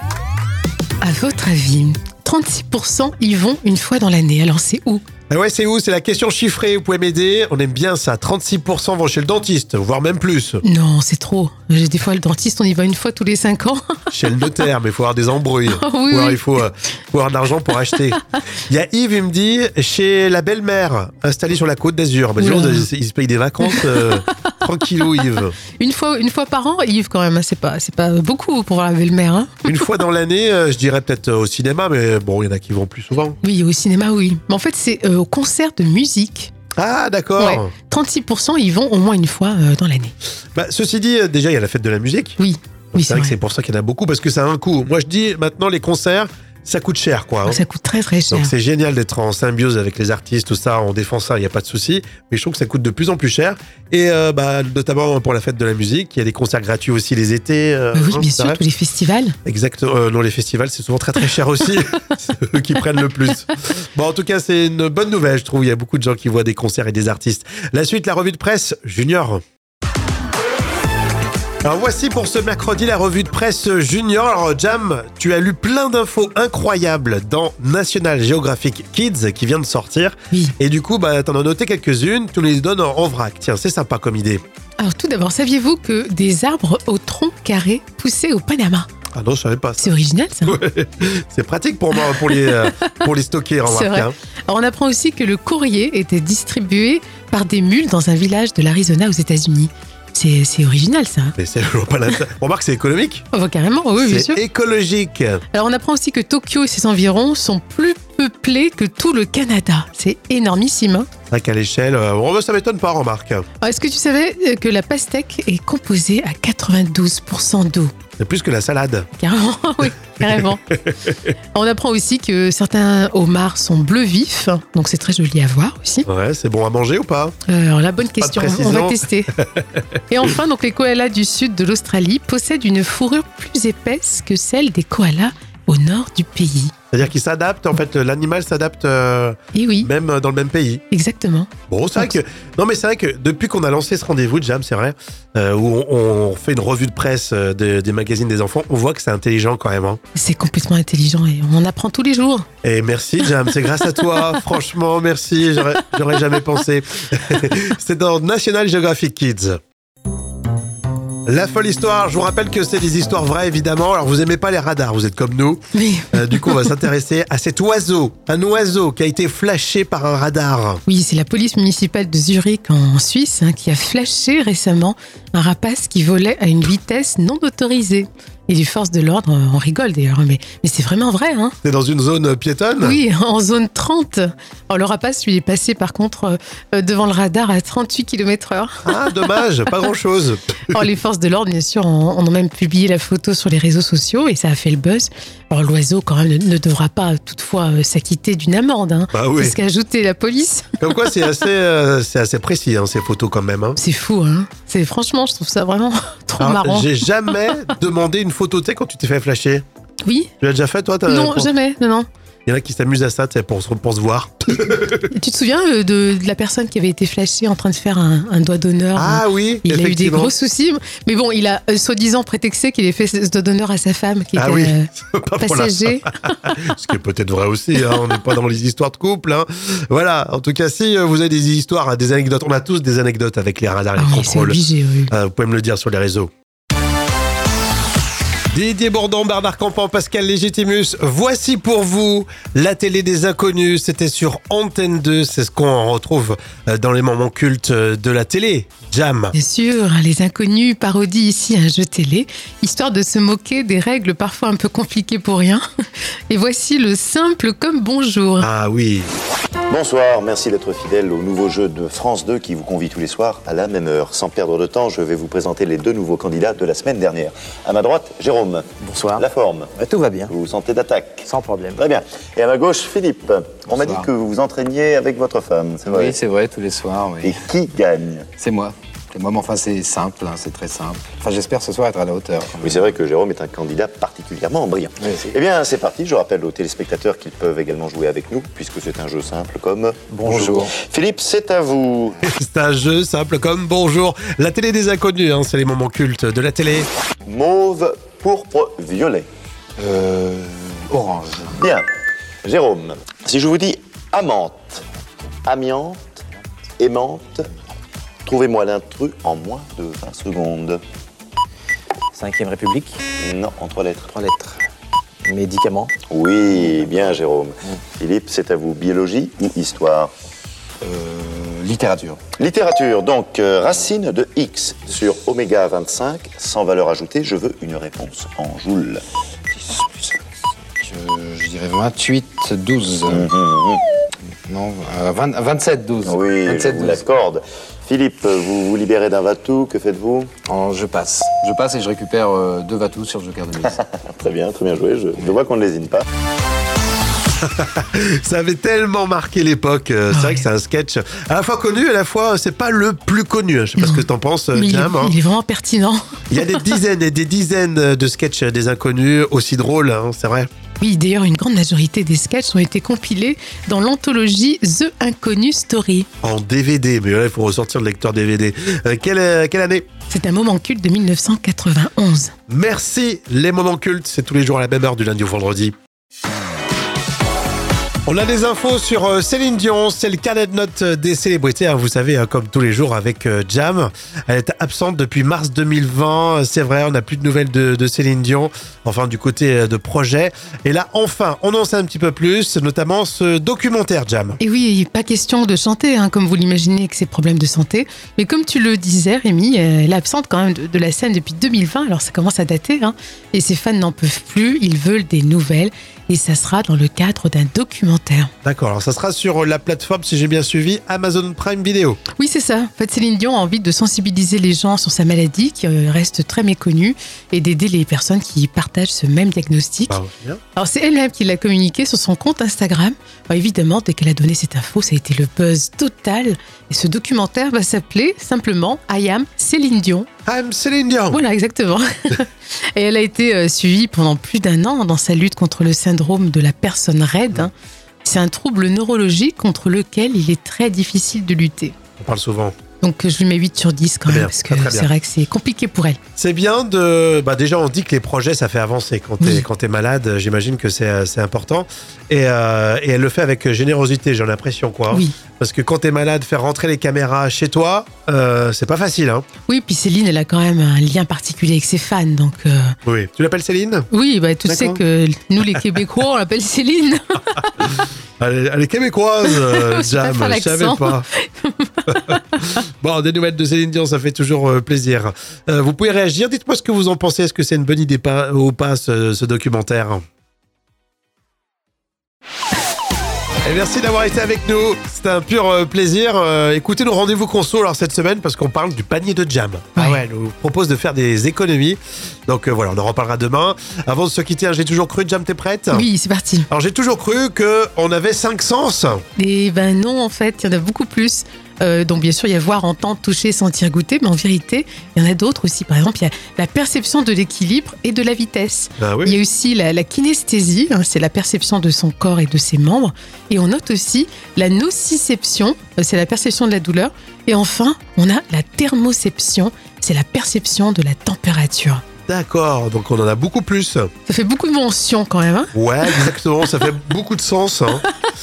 À votre avis, 36% y vont une fois dans l'année. Alors c'est où Ah ouais, c'est où C'est la question chiffrée. Vous pouvez m'aider. On aime bien ça. 36% vont chez le dentiste, voire même plus. Non, c'est trop. J'ai des fois le dentiste, on y va une fois tous les 5 ans. Chez le notaire, mais il faut avoir des embrouilles. Ah Ou oui, alors oui. il faut, euh, faut avoir de l'argent pour acheter. Il y a Yves, il me dit, chez la belle-mère, installée sur la côte d'Azur. Bah, dis Oula. donc, il se paye des vacances. euh, tranquillou, Yves. Une fois, une fois par an, Yves quand même, hein, c'est pas, c'est pas beaucoup pour la belle-mère. hein. Une fois dans l'année, euh, je dirais peut-être euh, au cinéma, mais bon, il y en a qui vont plus souvent. Oui, au cinéma, oui. Mais en fait, c'est euh, au concert de musique. Ah, d'accord. Ouais. 36% y vont au moins une fois euh, dans l'année. Bah, ceci dit, euh, déjà, il y a la fête de la musique. Oui. Donc, Oui, c'est c'est vrai que vrai. c'est pour ça qu'il y en a beaucoup, parce que ça a un coût. Moi, je dis maintenant, les concerts, ça coûte cher, quoi. hein. Ça coûte très très cher. Donc, c'est génial d'être en symbiose avec les artistes, tout ça. On défend ça, il n'y a pas de souci. Mais je trouve que ça coûte de plus en plus cher. Et euh, bah, notamment pour la fête de la musique, il y a des concerts gratuits aussi les étés. euh, Bah oui, hein, bien ça sûr, reste. tous les festivals. Exact. euh, non, les festivals, c'est souvent très très cher aussi. c'est eux qui prennent le plus. Bon, en tout cas, c'est une bonne nouvelle, je trouve. Il y a beaucoup de gens qui voient des concerts et des artistes. La suite, la revue de presse, Junior. Alors voici pour ce mercredi la revue de presse Junior. Alors Jam, tu as lu plein d'infos incroyables dans National Geographic Kids qui vient de sortir. Oui. Et du coup, bah, t'en as noté quelques-unes, tu nous les donnes en en vrac. Tiens, c'est sympa comme idée. Alors tout d'abord, saviez-vous que des arbres au tronc carré poussaient au Panama Ah non, je savais pas ça. C'est original ça. C'est pratique pour moi, pour les, euh, pour les stocker, remarque. vrai. hein. Alors on apprend aussi que le courrier était distribué par des mules dans un village de l'Arizona aux États-Unis. C'est c'est original ça. Mais c'est toujours pas la Remarque, c'est économique. Oh, bah, carrément, oui, bien c'est sûr. écologique. Alors on apprend aussi que Tokyo et ses environs sont plus peuplés que tout le Canada. C'est énormissime. hein. C'est vrai qu'à l'échelle, euh, bon, bah, ça m'étonne pas, remarque. Alors, Est-ce que tu savais euh, que la pastèque est composée à 92% d'eau C'est plus que la salade. Carrément, oui, carrément. on apprend aussi que certains homards sont bleu vif, donc c'est très joli à voir aussi. Ouais, c'est bon à manger ou pas Euh, Alors, la bonne question, on précision. va tester. Et enfin, donc les koalas du sud de l'Australie possèdent une fourrure plus épaisse que celle des koalas au nord du pays. C'est-à-dire qu'il s'adapte, en fait, l'animal s'adapte euh, Et oui, même euh, dans le même pays. exactement. Bon, c'est vrai que. Non, mais c'est vrai que depuis qu'on a lancé ce rendez-vous de Jam, c'est vrai, euh, où on, on fait une revue de presse euh, de- des magazines des enfants, on voit que c'est intelligent quand même. hein. C'est complètement intelligent et on en apprend tous les jours. Et merci Jam, c'est grâce à toi, franchement, merci, j'aurais- j'aurais jamais pensé. c'est dans National Geographic Kids. La folle histoire, je vous rappelle que c'est des histoires vraies évidemment, alors vous aimez pas les radars, vous êtes comme nous. Mais Euh, du coup, on va s'intéresser à cet oiseau, un oiseau qui a été flashé par un radar. oui, c'est la police municipale de Zurich en Suisse hein, qui a flashé récemment un rapace qui volait à une vitesse non autorisée. Et les forces de l'ordre, euh, on rigole d'ailleurs, mais, mais c'est vraiment vrai. Hein C'est dans une zone piétonne Oui, en zone 30. Alors, le rapace, lui, est passé par contre euh, devant le radar à 38 km/h. Ah, dommage, pas grand chose. Alors, Oh, les forces de l'ordre, bien sûr, en- en ont même publié la photo sur les réseaux sociaux et ça a fait le buzz. Alors, l'oiseau, quand même, ne, ne devra pas toutefois euh, s'acquitter d'une amende. Hein. Bah C'est oui. ce qu'a ajouté la police. Comme quoi, c'est assez, euh, c'est assez précis, hein, ces photos quand même. hein. C'est fou, hein C'est franchement, je trouve ça vraiment trop Alors, marrant. Ah, J'ai jamais demandé une photo, tu sais, quand tu t'es fait flasher. Oui Tu l'as déjà fait, toi t'as- Non, pour- jamais, non, non. Il y en a qui s'amusent à ça, tu sais, pour, se- pour se voir. Et Tu te souviens euh, de, de la personne qui avait été flashée en train de faire un, un doigt d'honneur hein Ah oui, Il a eu des effectivement. gros soucis, mais bon, il a euh, soi-disant prétexté qu'il ait fait ce doigt d'honneur à sa femme, qui Ah était oui, euh, Pas pour la- passager. Ce qui est peut-être vrai aussi, hein, on n'est pas dans les histoires de couple. hein. Voilà, en tout cas, si euh, vous avez des histoires, des anecdotes, on a tous des anecdotes avec les radars, les Ah oui, c'est contrôles. obligé, oui. Euh, vous pouvez me le dire sur les réseaux. Didier Bourdon, Bernard Campan, Pascal Légitimus, voici pour vous la télé des inconnus. C'était sur Antenne 2, c'est ce qu'on retrouve euh, dans les moments cultes euh, de la télé. Jam. Bien sûr, hein, les inconnus parodient ici un jeu télé, histoire de se moquer des règles parfois un peu compliquées pour rien. Et voici le simple comme bonjour. Ah oui. Bonsoir, merci d'être fidèle au nouveau jeu de France 2 qui vous convie tous les soirs à la même heure. Sans perdre de temps, je vais vous présenter les deux nouveaux candidats de la semaine dernière. À ma droite, Jérôme. Bonsoir. La forme. Bah, tout va bien. Vous vous sentez d'attaque. Sans problème. Très bien. Et à ma gauche, Philippe. On m'a dit que vous vous entraîniez avec votre femme, c'est vrai. Oui, c'est vrai, tous les soirs, oui. Et qui gagne C'est moi. C'est moi, mais enfin, c'est simple, hein, c'est très simple. Enfin, j'espère ce soir être à la hauteur. quand même. Oui, c'est vrai que Jérôme est un candidat particulièrement brillant. Oui, c'est- eh bien, c'est parti. Je rappelle aux téléspectateurs qu'ils peuvent également jouer avec nous, puisque c'est un jeu simple comme Bonjour. Philippe, c'est à vous. C'est un jeu simple comme bonjour. La télé des inconnus, hein, c'est les moments cultes de la télé. Mauve, pourpre, violet. Euh, orange. Bien. Jérôme, si je vous dis amante, amiante, aimante, trouvez-moi l'intrus en moins de 20 secondes. Cinquième République, Non, en trois lettres. trois lettres. Médicaments, Oui, bien Jérôme. Mm. Philippe, c'est à vous. Biologie ou histoire Euh, littérature. Littérature, donc euh, racine de x sur oméga 25, sans valeur ajoutée, je veux une réponse en joules. Je, je dirais 28, 12. Non, euh, 20 27, 12. Oui, je 27, vous 12. l'accorde. Philippe, vous vous libérez d'un vatou, que faites-vous En- je passe. Je passe et je récupère euh, deux Vatous sur le Joker de mise. Ah, Très bien, très bien joué, je, je vois qu'on ne lésine pas. Ça avait tellement marqué l'époque. euh, C'est vrai que c'est un sketch à la fois connu, à la fois euh, c'est pas le plus connu. Je sais pas ce que t'en penses, euh, Mais il, est, Jam, hein. il est vraiment pertinent. Il y a des dizaines et des dizaines euh, de sketchs des inconnus aussi drôles, hein, c'est vrai. Oui, d'ailleurs, une grande majorité des sketchs ont été compilés dans l'anthologie The Inconnu Story. En DVD, mais là il faut ressortir le lecteur DVD. Euh, quelle, euh, quelle année C'est un moment culte de 1991. Merci les moments cultes, c'est tous les jours à la même heure du lundi au vendredi. On a des infos sur euh, Céline Dion, c'est le carnet de notes euh, des célébrités, hein, vous savez, hein, comme tous les jours avec euh, Jam. Elle est absente depuis mars 2020, euh, c'est vrai, on n'a plus de nouvelles de, de Céline Dion, enfin du côté euh, de projet. Et là, enfin, on en sait un petit peu plus, notamment ce documentaire Jam. Et oui, pas question de chanter, hein, comme vous l'imaginez, avec ses problèmes de santé. Mais comme tu le disais, Rémi, euh, elle est absente quand même de, de la scène depuis 2020, alors ça commence à dater. hein. et ses fans n'en peuvent plus, ils veulent des nouvelles. Et ça sera dans le cadre d'un documentaire. D'accord, alors ça sera sur euh, la plateforme, si j'ai bien suivi, Amazon Prime Video. Oui, c'est ça. En fait, Céline Dion a envie de sensibiliser les gens sur sa maladie, qui euh, reste très méconnue, et d'aider les personnes qui partagent ce même diagnostic. Bah, bien. Alors c'est elle-même qui l'a communiqué sur son compte Instagram. Alors, évidemment, dès qu'elle a donné cette info, ça a été le buzz total. Et ce documentaire va s'appeler simplement I am Céline Dion. I'm Céline Dion Voilà, exactement. Et elle a été euh, suivie pendant plus d'un an dans sa lutte contre le syndrome de la personne raide. hein. C'est un trouble neurologique contre lequel il est très difficile de lutter. On parle souvent. Donc euh, je lui mets 8 sur 10 Très quand même, bien, parce que très, très bien. c'est vrai que c'est compliqué pour elle. C'est bien de. Bah déjà, on dit que les projets, ça fait avancer. Quand t'es Oui. quand t'es malade, j'imagine que c'est euh, c'est important. Et, euh, et elle le fait avec générosité, j'ai l'impression, quoi. hein. Oui. Parce que quand t'es malade, faire rentrer les caméras chez toi, euh, c'est pas facile, hein. Oui, puis Céline, elle a quand même un lien particulier avec ses fans, donc... euh, Oui. Tu l'appelles Céline Oui, bah, tu sais D'accord. que nous, les Québécois, on l'appelle Céline. elle, est- elle est québécoise, euh, Je sais pas Jam. faire Je savais l'accent. pas. bon, des nouvelles de Céline Dion, ça fait toujours euh, plaisir. Euh, vous pouvez réagir. Dites-moi ce que vous en pensez. Est-ce que c'est une bonne idée pas, ou pas, ce, ce documentaire Et merci d'avoir été avec nous. C'était un pur euh, plaisir. Euh, écoutez nos rendez-vous conso alors cette semaine parce qu'on parle du panier de jam. Ah Ouais. ouais, elle nous propose de faire des économies. Donc euh, voilà, on en reparlera demain. Avant de se quitter, hein, j'ai toujours cru, Jam, t'es prête Oui, c'est parti. Alors j'ai toujours cru que on avait cinq sens. Et ben non, en fait, il y en a beaucoup plus. Euh, donc, bien sûr, il y a voir, entendre, toucher, sentir, goûter. Mais en vérité, il y en a d'autres aussi. Par exemple, il y a la perception de l'équilibre et de la vitesse. Ah Il y a aussi la, la kinesthésie, hein, c'est la perception de son corps et de ses membres. Et on note aussi la nociception, euh, c'est la perception de la douleur. Et enfin, on a la thermoception, c'est la perception de la température. D'accord, donc on en a beaucoup plus. Ça fait beaucoup de mentions quand même. hein. Ouais, exactement, ça fait beaucoup de sens. hein.